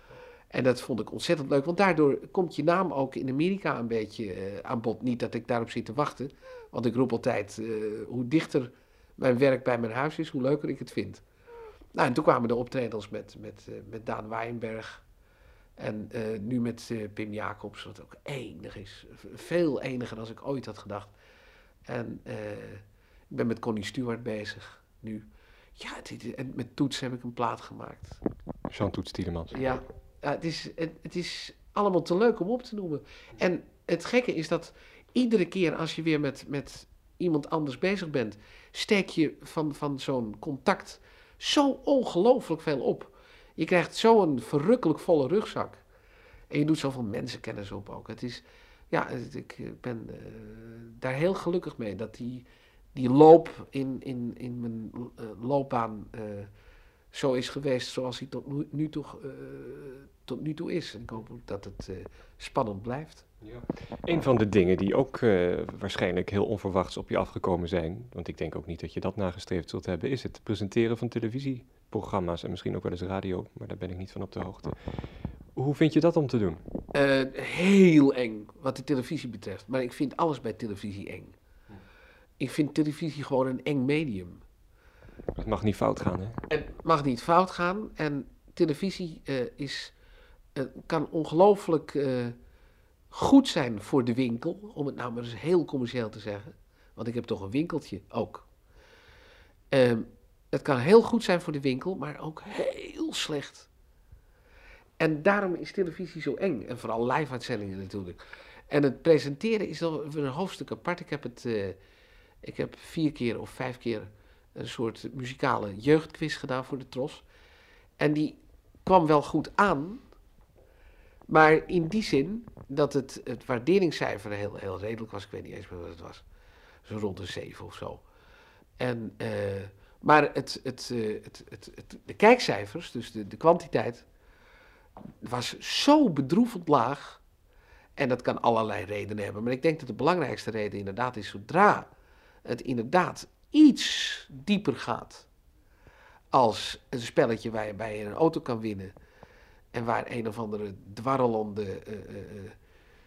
En dat vond ik ontzettend leuk, want daardoor komt je naam ook in Amerika een beetje aan bod. Niet dat ik daarop zit te wachten, want ik roep altijd: hoe dichter mijn werk bij mijn huis is, hoe leuker ik het vind. Nou, en toen kwamen de optredens met, met, met Daan Wijnberg. En nu met Pim Jacobs, wat ook enig is. Veel eniger dan ik ooit had gedacht. En ik ben met Connie Stewart bezig nu. Ja, het, met Toets heb ik een plaat gemaakt. Jean Toets Tielemans. Ja, ja het, is, het, het, is allemaal te leuk om op te noemen. En het gekke is dat iedere keer als je weer met, met iemand anders bezig bent, steek je van, van zo'n contact zo ongelooflijk veel op. Je krijgt zo'n verrukkelijk volle rugzak. En je doet zoveel mensenkennis op ook. Het is, ja, ik ben uh, daar heel gelukkig mee dat die, die loop in, in, in mijn uh, loopbaan uh, zo is geweest zoals hij tot nu, nu toe, tot nu toe is. En ik hoop dat het spannend blijft. Ja. Een van de dingen die ook waarschijnlijk heel onverwachts op je afgekomen zijn, want ik denk ook niet dat je dat nagestreefd zult hebben, is het presenteren van televisieprogramma's en misschien ook wel eens radio, maar daar ben ik niet van op de hoogte. Hoe vind je dat om te doen? Uh, heel eng, wat de televisie betreft. Maar ik vind alles bij televisie eng. Ik vind televisie gewoon een eng medium. Het mag niet fout gaan, hè? Het mag niet fout gaan. En televisie uh, is, kan ongelooflijk goed zijn voor de winkel. Om het nou maar eens heel commercieel te zeggen. Want ik heb toch een winkeltje ook. Ehm, het kan heel goed zijn voor de winkel, maar ook heel slecht en daarom is televisie zo eng. En vooral live-uitzendingen natuurlijk. En het presenteren is dan een hoofdstuk apart. Ik heb, het, uh, ik heb vier keer of vijf keer een soort muzikale jeugdquiz gedaan voor de Tros. En die kwam wel goed aan. Maar in die zin dat het, het waarderingscijfer heel, heel redelijk was. Ik weet niet eens meer wat het was. Zo rond de zeven of zo. En, uh, maar het, uh, het, het, het, de kijkcijfers, dus de, de kwantiteit, was zo bedroevend laag. En dat kan allerlei redenen hebben. Maar ik denk dat de belangrijkste reden inderdaad is zodra het inderdaad iets dieper gaat. Als een spelletje waarbij je een auto kan winnen. En waar een of andere dwarrelende. Uh, uh,